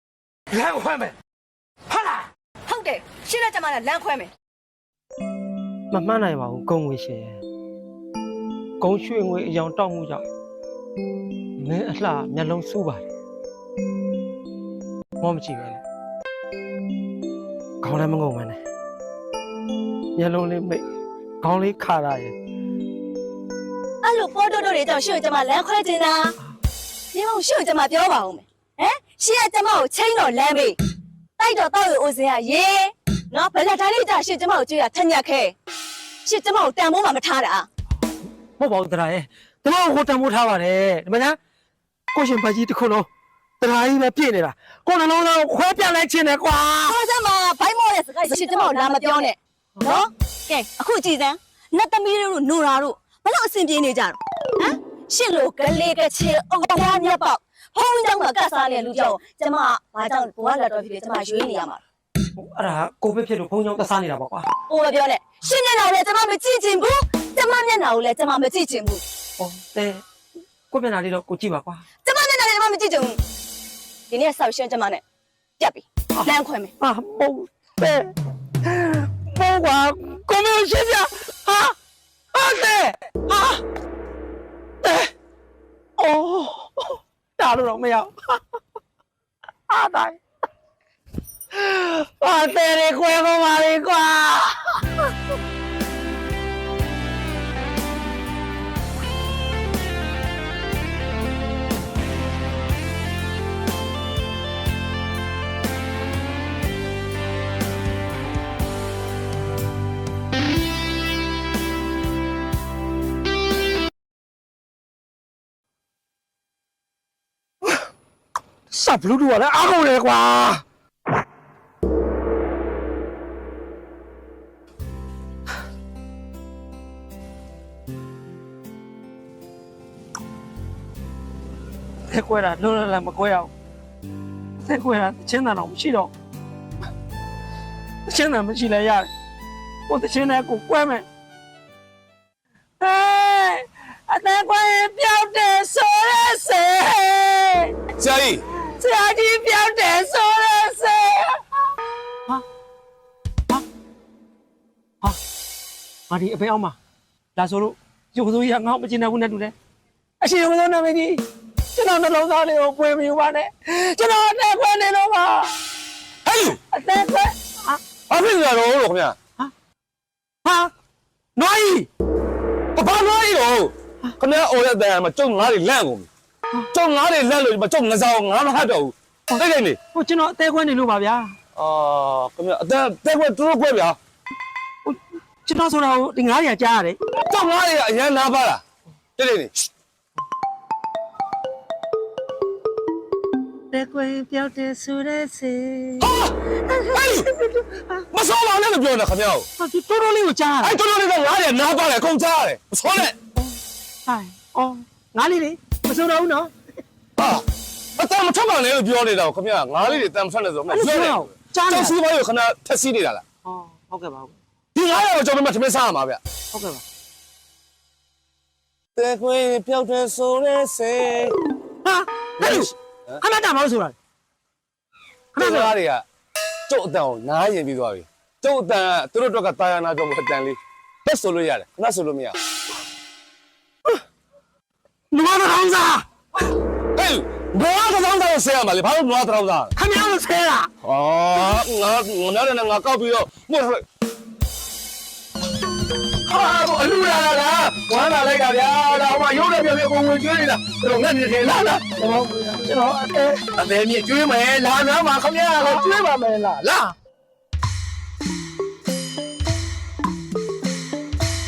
လမ်းခွဲမယ်ဟာလားဟုတ်တယ်ရှင်းတဲ့ကျမနဲ့လမ်းခွဲမယ်မမှန်းနိုင်ပါဘူးဂုံငွေရှင်ဂုံရွှေငွေအယောင်တောက်မှုကြောင့်မင်းအလှမျက်လုံးစူးပါတယ်မောမကြည့်ပဲနဲ့ခေါင်းလည်းမငုံမနဲ့မျက်လုံးလေးမိတ်ခေါင်းလေးခါရရဲ့အဲ့လိုပေါ်တိုးတိုးတွေကြောင့်ရှင်းကိုကျမလမ်းခွဲခြင်းတာဒီမို့ရှင်းကိုကျမပြောပါဦးမယ်ဟမ် ရှင်းကကျမကိုချင်းတော့လမ်းပေးတိုက်တော့တောက်ရအိုစင်ကရေနော်ဘယ်လက်တိုင်းလေးကြာရှင်းကျမကိုကြွေးရထညက်ခဲရှင်းကျမကိုတန်ဖိုးမှမထားတာမဟုတ်ပါဘူးတရာရဲ့တမကိုတံမိုးထားပါတယ်ဒီမှာညာကိုရှင်ဘကြီးတစ်ခုလုံးတရာကြီးပဲပြည့်နေတာကိုနှလုံးသားကိုခွဲပြလိုက်ခြင်းနဲ့ကွာခေါ်စမ်းမှာဘိုင်းမောရဲ့စကားရှင်းကျမကိုလာမပြောနဲ့နော်ကဲအခုကြည်စမ်းနတ်သမီးတို့နိုရာတို့ဘလို့အဆင်ပြေနေကြတော့ဟမ်ရှင်းလို့ကလေးကချေအုပ်သားမြတ်ပေါက် ဟောင်းကြောင့်ကကတ်စားတဲ့လူကြောင့်ကျမဘာကြောင့်ဘဝလာတော့ဖြစ်ဖြစ်ကျမရွေးနေရမှာအဲ့ဒါကိုဗစ်ဖြစ်လို့ဘုံကြောင့်ကစားနေတာပေါ့ကွာဟိုမပြောနဲ့ရှင်းနေတာလည်းကျမမကြည့်ချင်ဘူးကျမမျက်နှာကိုလည်းကျမမကြည့်ချင်ဘူးဟောတဲ့ကိုမျက်နှာလေးတော့ကိုကြည့်ပါကွာကျမမျက်နှာလည်းကျမမကြည့်ချင်ဘူးဒီနေ့ဆောက်ရှင်းကျမနဲ့ပြက်ပြီလမ်းခွဲမယ်ဟာမဟုတ်တဲ့မဟုတ်ကွာကိုမျိုးရှင်းပြဟာဟုတ်တယ်ဟာ လို့တော့မရဘူးအားတိုင်းအားတဲ့ရေခွဲကုန်ပါလေကွာ ဘလူးတူကလည်းအားကုန်တယ်ကွာသက်ကွဲတာလုံးလုံးလည်းမကွဲအောင်သက်ကွဲတာတချင်းတန်တော့မရှိတော့တချင်းတန်မရှိလဲရတယ်ကိုတချင်းနဲ့ကိုကွဲမယ် ကြီးဆရာကြီးပြောင်းတယ်ဆိုရစေဟာဟာဟာမာဒီအဖေအောင်မလာဆိုလို့ရုပ်စိုးကြီးကငေါ့မကျင်တဲ့ဘူးနဲ့တူတယ်အရှင်ရုပ်စိုးနာမည်ကြီးကျွန်တော်နှလုံးသားလေးကိုပွေမယူပါနဲ့ကျွန်တော်အသက်ခွဲနေတော့ပါဟဲ့လူအသက်ခွဲဟာဘာဖြစ်နေရတော့လို့ခင်ဗျာဟာနွားကြီးဘာလို့လဲတော့ခင်ဗျာအော်ရတဲ့မှာကျုံငါးတွေလန့်ကုန်ပြီ ကျုံငါးတွေလန့်လို့ဒီမှာကျုံငစားငါမဟတ်တော့ဘူးတိတ်တိတ်နေဟိုကျွန်တော်အသက်ခွဲနေလို့ပါဗျာအာခင်ဗျာအသက်တက်ခွက်တူတူခွက်ဗျာကျွန်တော်ဆိုတာကိုဒီငားရကြားရတယ်ကျုံငါးတွေကအရန်နာပါလားတိတ်တိတ်နေသက်ခွဲပြောင်းတယ်ဆိုရစေဟာဟဲ့မစောပါနဲ့လို့ပြောနေခင်ဗျာဟာဒီတော်တော်လေးကိုကြားရအဲ့တယ်တော်တော်လေးကငါးတွေနာပါလေအကုန်ကြားရတယ်မစောနဲ့ဟိုင်အော်ငါးလေးလေး မစိုးတော့ဘူးနော်ဟာအတမ်းမထွက်ပါနဲ့လို့ပြောနေတာခင်ဗျာငါးလေးတွေတမ်းမထွက်နေဆိုမှအဲ့ဒါပြောကြားနေကျောင်းစီးပွားရေးခဏထက်စီးနေတာလားဟောဟုတ်ကဲ့ပါဟုတ်ဒီငါးရောကျွန်တော်တို့မထမင်းစားရမှာဗျဟုတ်ကဲ့ပါတဲ့ခွေပျောက်တယ်ဆိုရဲစေဟာအဲ့လိုခဏတာမလို့ဆိုတာခဏစားတွေကကျုပ်အတန်ကိုနားရင်ပြီးသွားပြီကျုပ်အတန်ကသူတို့အတွက်ကတာယာနာပြောမှုအတန်လေးတက်ဆိုလို့ရတယ်ခဏဆိုလို့မရ နွားတောင်စားဟဲ့ဘောကတောင်းတောင်းဆဲရမှာလေဘာလို့နွားတောင်းတာခမရလို့ဆဲတာဟာငါငါနဲ့ငါကောက်ပြီးတော့မှုတ်လိုက်ဟာအလူလာလားဝမ်းလာလိုက်တာဗျာဒါဟိုရုပ်နဲ့ပြောပြကိုဝင်ကျွေးနေတာတော့ငါနေတယ်လားလားကျွန်တော်အသေးအသေးမြင့်ကျွေးမယ်လာနားမှာခမရကကျွေးပါမယ်လားလာ